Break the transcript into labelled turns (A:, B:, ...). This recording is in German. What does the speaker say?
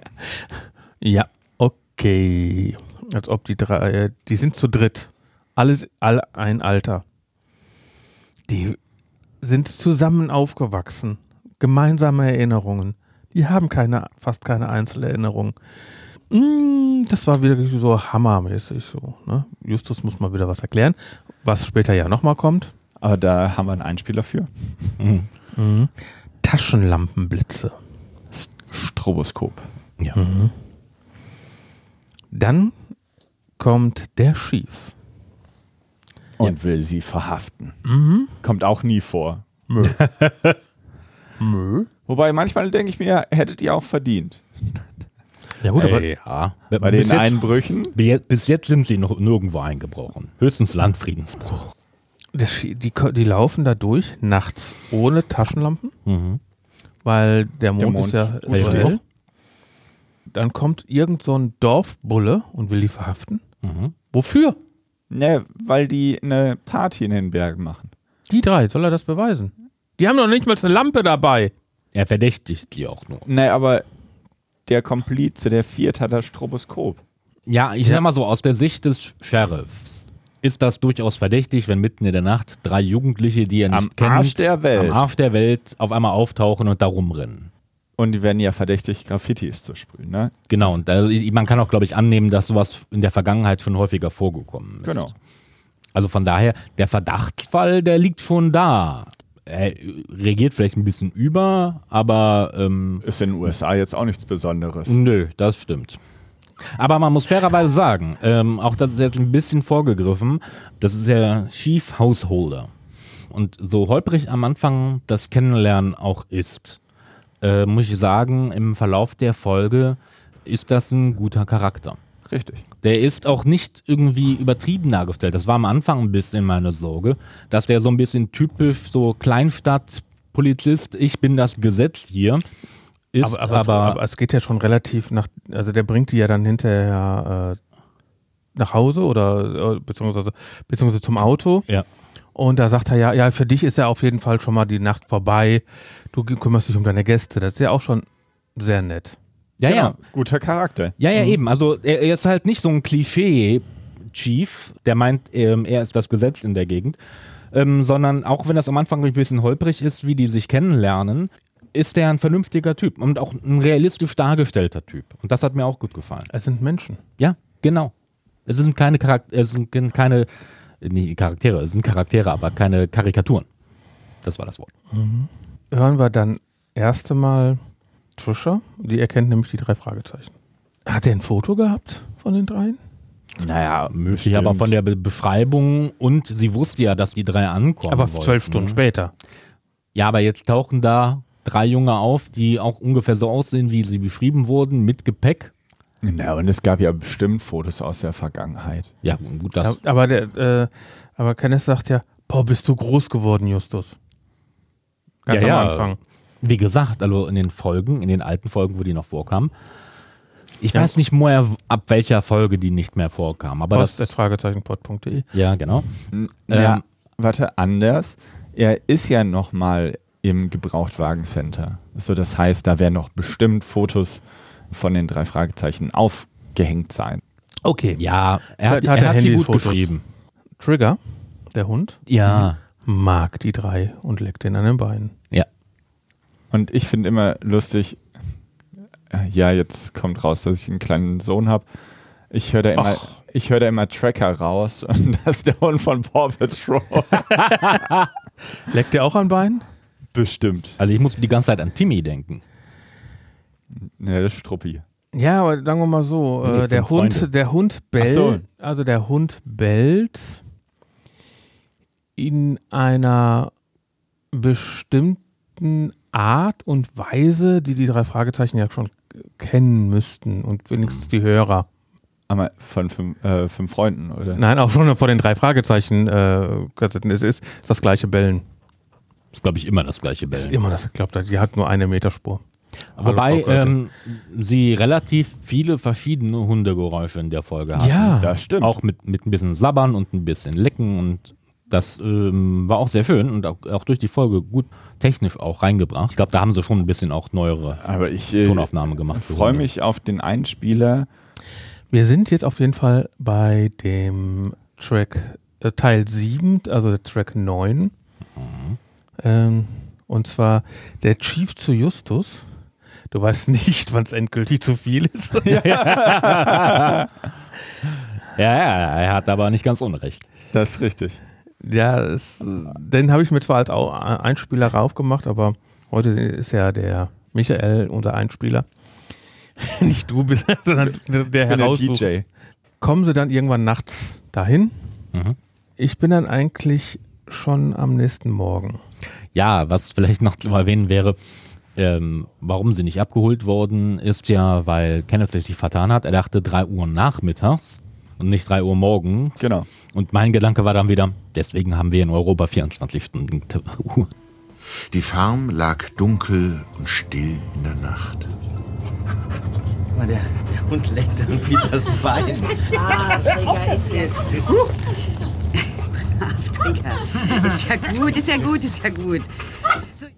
A: ja, okay. Als ob die drei, äh, die sind zu dritt. Alles, all ein Alter. Die sind zusammen aufgewachsen. Gemeinsame Erinnerungen. Die haben keine, fast keine Einzelerinnerungen. Mm, das war wieder so hammermäßig so. Ne? Justus muss mal wieder was erklären, was später ja nochmal kommt.
B: Aber da haben wir einen Einspieler für.
A: Taschenlampenblitze.
B: S- Stroboskop.
C: Ja.
A: Dann kommt der Schief.
B: Und will sie verhaften. Kommt auch nie vor.
A: Mö.
B: Wobei manchmal denke ich mir, hättet ihr auch verdient.
A: Ja gut, aber
C: Äh, ja.
B: Bei
C: bis,
B: den
C: jetzt,
B: Einbrüchen.
C: bi- bis jetzt sind sie noch nirgendwo eingebrochen. Höchstens Landfriedensbruch.
A: der Schie- die, ko- die laufen da durch nachts ohne Taschenlampen, weil der Mond,
B: Mond
A: ist ja
B: ist
A: so
B: hell.
A: hell. Dann kommt irgend so ein Dorfbulle und will die verhaften. Wofür?
B: Ne, weil die eine Party in den Bergen machen.
A: Die drei, soll er das beweisen? Die haben doch nicht mal eine Lampe dabei.
C: Er verdächtigt sie auch nur.
B: Ne, aber der Komplize, der Viert, hat das Stroboskop.
C: Ja, ich sag mal so, aus der Sicht des Sheriffs ist das durchaus verdächtig, wenn mitten in der Nacht drei Jugendliche, die er nicht
B: Am
C: kennt,
B: Arsch der Welt.
C: am Arsch der Welt auf einmal auftauchen und da rumrennen.
B: Und die werden ja verdächtig, Graffitis zu sprühen, ne?
C: Genau, und da, ich- man kann auch, glaube ich, annehmen, dass sowas in der Vergangenheit schon häufiger vorgekommen ist.
B: Genau.
C: Also von daher, der Verdachtsfall, der liegt schon da. Er regiert vielleicht ein bisschen über, aber ähm,
B: Ist in den USA jetzt auch nichts Besonderes.
C: nö, das stimmt. Aber man muss fairerweise sagen, ähm, auch das ist jetzt ein bisschen vorgegriffen, das ist ja Chief Householder. Und so holprig am Anfang das Kennenlernen auch ist, äh, muss ich sagen, im Verlauf der Folge ist das ein guter Charakter.
B: Richtig.
C: Der ist auch nicht irgendwie übertrieben dargestellt. Das war am Anfang ein bisschen meine Sorge, dass der so ein bisschen typisch so Kleinstadtpolizist, ich bin das Gesetz hier, ist.
A: Aber, aber, es, also aber es geht ja schon relativ nach, also der bringt die ja dann hinterher äh, nach Hause oder äh, beziehungsweise, beziehungsweise zum Auto.
C: ja.
A: Und da sagt er ja, ja, für dich ist ja auf jeden Fall schon mal die Nacht vorbei. Du ge- kümmerst dich um deine Gäste. Das ist ja auch schon sehr nett.
C: Ja,
B: Genau,
C: ja,
B: Guter Charakter.
C: ja,
A: Mhm.
C: ja, eben. Also er, er ist halt nicht so ein Klischee-Chief, der meint, ähm, er ist das Gesetz in der Gegend, ähm, sondern auch wenn das am Anfang ein bisschen holprig ist, wie die sich kennenlernen, ist er ein vernünftiger Typ und auch ein realistisch dargestellter Typ. Und das hat mir auch gut gefallen.
A: Es sind Menschen.
C: Ja, genau. Es sind keine Charaktere, es sind gen- keine, nicht Charaktere, es sind Charaktere, aber keine Karikaturen. Das war das Wort.
A: Hören wir dann erste Mal Trisha. Die erkennt nämlich die drei Fragezeichen. Hat er ein Foto gehabt von den dreien?
B: Naja,
C: Möglich, aber von der Be Beschreibung und sie wusste ja, dass die drei ankommen.
A: Aber
C: wollten,
A: zwölf Stunden
C: ne?
A: später.
C: Ja, aber jetzt tauchen da drei Junge auf, die auch ungefähr so aussehen, wie sie beschrieben wurden, mit Gepäck.
B: Na, und es gab ja bestimmt Fotos aus der Vergangenheit.
C: Ja, gut, das.
A: Ja, aber, der, äh, aber Kenneth sagt ja, boah, bist du groß geworden, Justus. Ganz
C: Ja,
A: am
C: ja.
A: Anfang.
C: Wie gesagt, also in den Folgen, in den alten Folgen, wo die noch vorkamen. Ich
A: Ja.
C: weiß nicht mehr, ab welcher Folge die nicht mehr vorkamen, aber
A: Post
C: das.
A: Fragezeichenpod.de.
C: Ja, genau.
B: ja, Ähm, warte, anders. Er ist ja noch mal im Gebrauchtwagencenter. So, das heißt, da werden noch bestimmt Fotos von den drei Fragezeichen aufgehängt sein.
C: Okay. Ja, er hat,
A: Vielleicht hat
C: er
A: er
C: hat sie gut
A: Handyfotos.
C: beschrieben.
A: Trigger, der Hund,
C: Ja.
A: mag die drei und leckt ihn an den Beinen.
C: Ja.
B: Und ich finde immer lustig, äh, ja, jetzt kommt raus, dass ich einen kleinen Sohn habe. Ich höre da immer, ich höre da immer Tracker raus und das ist der Hund von Paw Patrol.
A: Leckt er auch an Beinen?
B: bestimmt.
C: Also ich musste die ganze Zeit an Timmy denken.
B: Ne, das ist Struppi.
A: Ja, aber sagen wir mal so,
C: Nee,
A: äh, der,
C: fünf Freunde.
A: Hund, der Hund bellt,
B: so.
A: also der Hund bellt in einer bestimmten Art und Weise, die die drei Fragezeichen ja schon kennen müssten und wenigstens die Hörer.
B: Aber von fünf, äh, fünf Freunden, oder?
A: Nein, auch schon vor den drei Fragezeichen äh, Kassetten. es ist, ist das gleiche Bellen.
C: Ist, glaube ich, immer das gleiche
A: Ist
C: Bellen.
A: immer das, ich glaube, die hat nur eine Meterspur.
C: Wobei
A: Hallo, Frau Körte.
C: ähm, sie relativ viele verschiedene Hundegeräusche in der Folge hatten.
A: ja,
B: Das stimmt.
C: Auch mit, mit ein bisschen Sabbern und ein bisschen Lecken und das ähm, war auch sehr schön und auch, auch durch die Folge gut technisch auch reingebracht. Ich glaube, da haben sie schon ein bisschen auch neuere
B: Aber ich äh,
C: Tonaufnahmen gemacht. für
B: freue
C: Hunde.
B: mich auf den einen Spieler.
A: wir sind jetzt auf jeden Fall bei dem Track äh, Teil 7, also der Track 9.
B: Mhm.
A: Ähm, und zwar der Chief zu Justus. Du weißt nicht, wann es endgültig zu viel ist.
C: Ja, ja, er hat aber nicht ganz unrecht.
B: Das ist richtig.
A: Ja, es, den habe ich mir zwar als Au- äh, Einspieler raufgemacht, aber heute ist ja der Michael unser Einspieler. Nicht du bist, sondern der
B: Ich bin der
A: Heraussucher.
B: DJ.
A: Kommen sie dann irgendwann nachts dahin?
C: Mhm.
A: Ich bin dann eigentlich schon am nächsten Morgen.
C: Ja, was vielleicht noch zu erwähnen wäre, ähm, warum sie nicht abgeholt worden ist, ja, weil Kenneth sich vertan hat. Er dachte 3 Uhr nachmittags und nicht 3 Uhr morgens.
B: Genau.
C: Und mein Gedanke war dann wieder, deswegen haben wir in Europa 24 Stunden Uhr.
D: Die Farm lag dunkel und still in der Nacht.
E: Der, der Hund leckt irgendwie das Bein.
F: Ist ja gut, ist ja gut, ist ja gut.